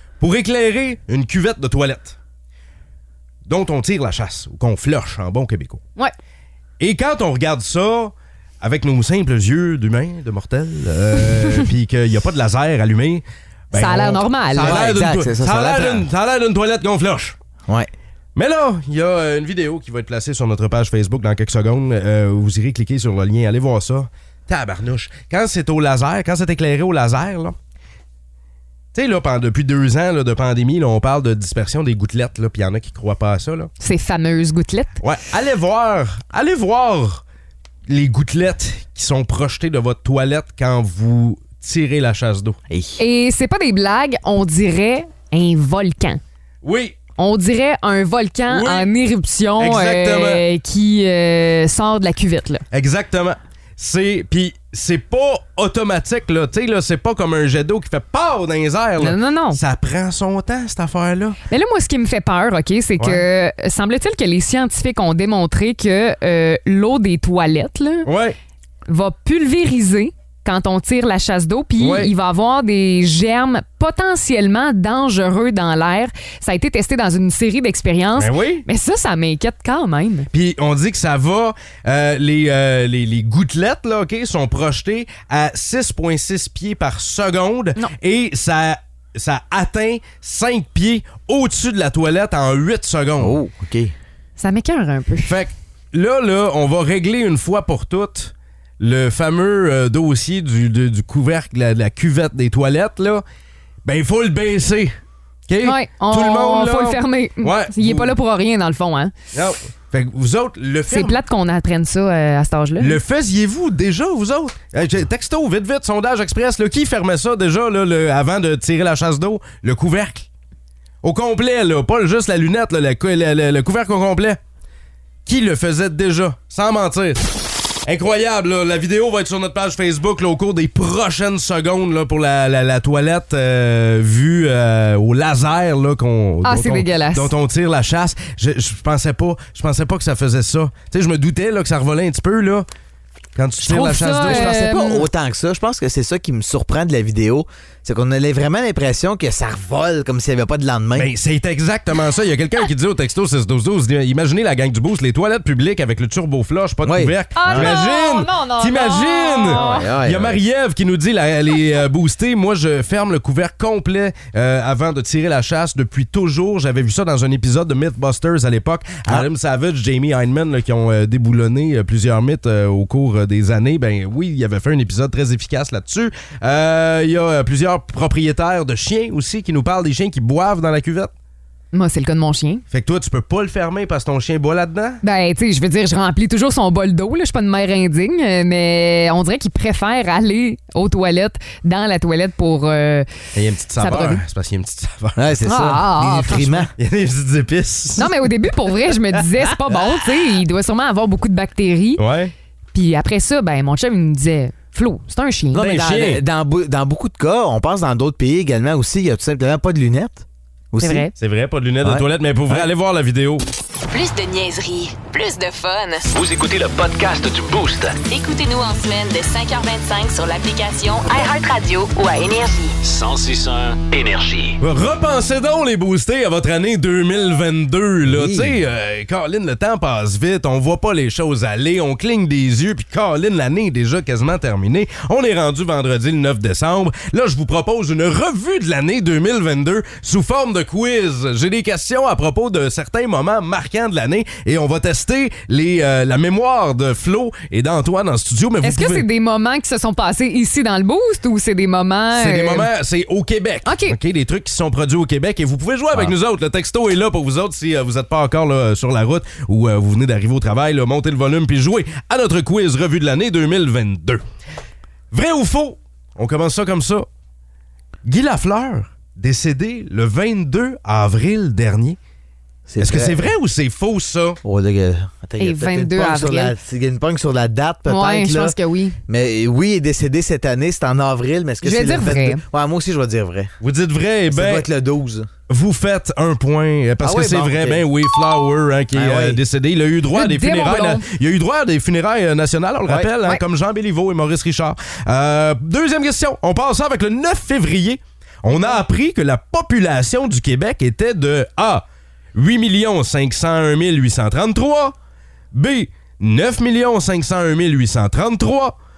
pour éclairer une cuvette de toilette dont on tire la chasse ou qu'on flush en bon québécois. Ouais. Et quand on regarde ça avec nos simples yeux d'humains, de mortels, euh, puis qu'il n'y a pas de laser allumé, ben, Ça a l'air on- normal. Ça Ouais, a l'air d'une exact, toi- c'est ça, ça ça a l'air l'apprend. d'une- ça a l'air d'une toilette qu'on flush. Ouais. Mais là, il y a euh, une vidéo qui va être placée sur notre page Facebook dans quelques secondes. Euh, vous irez cliquer sur le lien, allez voir ça. Tabarnouche. Quand c'est au laser, quand c'est éclairé au laser, là. Tu sais, là, pendant- depuis deux ans là, de pandémie, là, on parle de dispersion des gouttelettes, là, puis il y en a qui croient pas à ça, là. Ces fameuses gouttelettes. Ouais, allez voir, allez voir les gouttelettes qui sont projetées de votre toilette quand vous tirez la chasse d'eau. Et c'est pas des blagues, on dirait un volcan. Oui. On dirait un volcan Oui. en éruption euh, Exactement. qui euh, sort de la cuvette. Là. Exactement. C'est puis c'est pas automatique là, tu sais là, c'est pas comme un jet d'eau qui fait paf dans les airs. Là. Non non non. Ah Ça prend son temps cette affaire là. Mais là, moi, ce qui me fait peur, OK, c'est que euh, semble-t-il que les scientifiques ont démontré que euh, l'eau des toilettes là, va pulvériser quand on tire la chasse d'eau, puis Ouais. il va avoir des germes potentiellement dangereux dans l'air. Ça a été testé dans une série d'expériences. Ben oui. Mais ça, ça m'inquiète quand même. Puis on dit que ça va euh, les, euh, les les gouttelettes là, OK, sont projetées à 6.6 pieds par seconde et ça ça atteint 5 pieds au-dessus de la toilette en 8 secondes. Oh, OK. Ça m'écœure un peu. Fait que là, là, on va régler une fois pour toutes le fameux euh, dossier du, de- du couvercle, la, de la cuvette des toilettes, là. Ben, il faut le baisser. OK? Ouais, on, Tout le monde, là, faut le on- fermer. Ouais. Il est pas là pour rien, dans le fond. Hein? Non. Fait que vous autres, le C'est ferme- plate qu'on apprenne ça euh, à cet âge-là. Le faisiez-vous déjà, vous autres? Euh, j'ai- texto, vite, vite, sondage express. Là, qui fermait ça déjà là, le- avant de tirer la chasse d'eau? Le couvercle. Au complet, là, pas juste la lunette, là, la cou- la- la- le couvercle au complet. Qui le faisait déjà? Sans mentir. Incroyable, là. la vidéo va être sur notre page Facebook là, au cours des prochaines secondes là, pour la, la- la toilette euh, vue euh, au laser là, qu'on Ah, dont c'est on- dégueulasse. dont on tire la chasse. Je, je pensais pas, je pensais pas que ça faisait ça. Tu sais, je me doutais là, que ça revolait un petit peu là. Quand tu tires la chasse d'eau, Je pensais euh, pas autant que ça. Je pense que c'est ça qui me surprend de la vidéo. C'est qu'on a vraiment l'impression que ça revole comme s'il n'y avait pas de lendemain. Ben, c'est exactement ça. Il y a quelqu'un qui dit au texto 6-12-12, imaginez la gang du boost, les toilettes publiques avec le turbo flush, pas de couvercle. Ah non, T'imagines? non, non, non. T'imagines? Ouais, ouais, Il y a ouais. Marie-Ève qui nous dit, la- elle est euh, boostée. Moi, je ferme le couvercle complet euh, avant de tirer la chasse depuis toujours. J'avais vu ça dans un épisode de Mythbusters à l'époque. Ah. Adam Savage, Jamie Heineman, là, qui ont euh, déboulonné euh, plusieurs mythes euh, au cours euh, des années. Ben oui, il avait fait un épisode très efficace là-dessus. Euh, Il y a euh, plusieurs propriétaires de chiens aussi qui nous parlent des chiens qui boivent dans la cuvette. Moi, c'est le cas de mon chien. Fait que toi, tu peux pas le fermer parce que ton chien boit là-dedans? Ben, tu sais, je veux dire, je remplis toujours son bol d'eau. là. Je suis pas une mère indigne, euh, mais on dirait qu'il préfère aller aux toilettes, dans la toilette pour. euh, Il y a une petite Ça saveur. brûle. C'est parce qu'il y a une petite saveur. Ouais, c'est Ah, ça. ah, Les ah, nutriments. Il y a des petites épices. Non, mais au début, pour vrai, je me disais, c'est pas bon, tu sais, il doit sûrement avoir beaucoup de bactéries. Ouais. Puis après ça, ben, mon chum, il me disait, Flo, c'est un Ben, chien. Non, mais dans, dans, bou- dans beaucoup de cas, on pense dans d'autres pays également aussi, il n'y a tout simplement pas de lunettes. Aussi. C'est vrai. C'est vrai, pas de lunettes de toilette, mais pour vrai, allez voir la vidéo. Plus de niaiserie, plus de fun. Vous écoutez le podcast du Boost. Écoutez-nous en semaine de 5h25 sur l'application iHeartRadio ou à Énergie. 1061 Énergie. Repensez donc les boostés à votre année 2022. Là. Tu sais, euh, Colin, le temps passe vite, on voit pas les choses aller, on cligne des yeux, puis Colin, l'année est déjà quasiment terminée. On est rendu vendredi le 9 décembre. Là, je vous propose une revue de l'année 2022 sous forme de quiz. J'ai des questions à propos de certains moments marquants de l'année et on va tester les, euh, la mémoire de Flo et d'Antoine en studio. Mais vous Est-ce que pouvez- c'est des moments qui se sont passés ici dans le boost ou c'est des moments. c'est des euh, moments, c'est au Québec. OK. Ah. Des trucs qui sont produits au Québec et vous pouvez jouer avec nous autres. Le texto est là pour vous autres si euh, vous n'êtes pas encore là, sur la route ou euh, vous venez d'arriver au travail. là, montez le volume puis jouez à notre quiz revue de l'année 2022. Vrai ou faux? On commence ça comme ça. Guy Lafleur, décédé le 22 avril dernier. Est-ce que vrai. c'est vrai ou c'est faux ça? Oh, là, que- attends, il y a Et peut-être une 22 pogne sur avril. la- Il y a une pogne sur la date, peut-être. Ouais, je là. pense que oui. Mais oui, il est décédé cette année, c'est en avril, mais est-ce que Je vais c'est le dire vrai. 22? Ouais, moi aussi, je vais dire vrai. Vous dites vrai, eh Ça ben- doit être le 12. Vous faites un point euh, parce Ah que ouais, c'est bon, vrai. ok. Ben oui, Flower hein, qui est Ah euh, ouais. décédé. Il a eu droit à Le des démon funérailles. blond. na- Il a eu droit à des funérailles euh, nationales, on le Ouais. rappelle, hein, Ouais. comme Jean Béliveau et Maurice Richard. Euh, deuxième question. On passe ça avec le 9 février. On a appris que la population du Québec était de A. 8 501 833 B. 9 501 833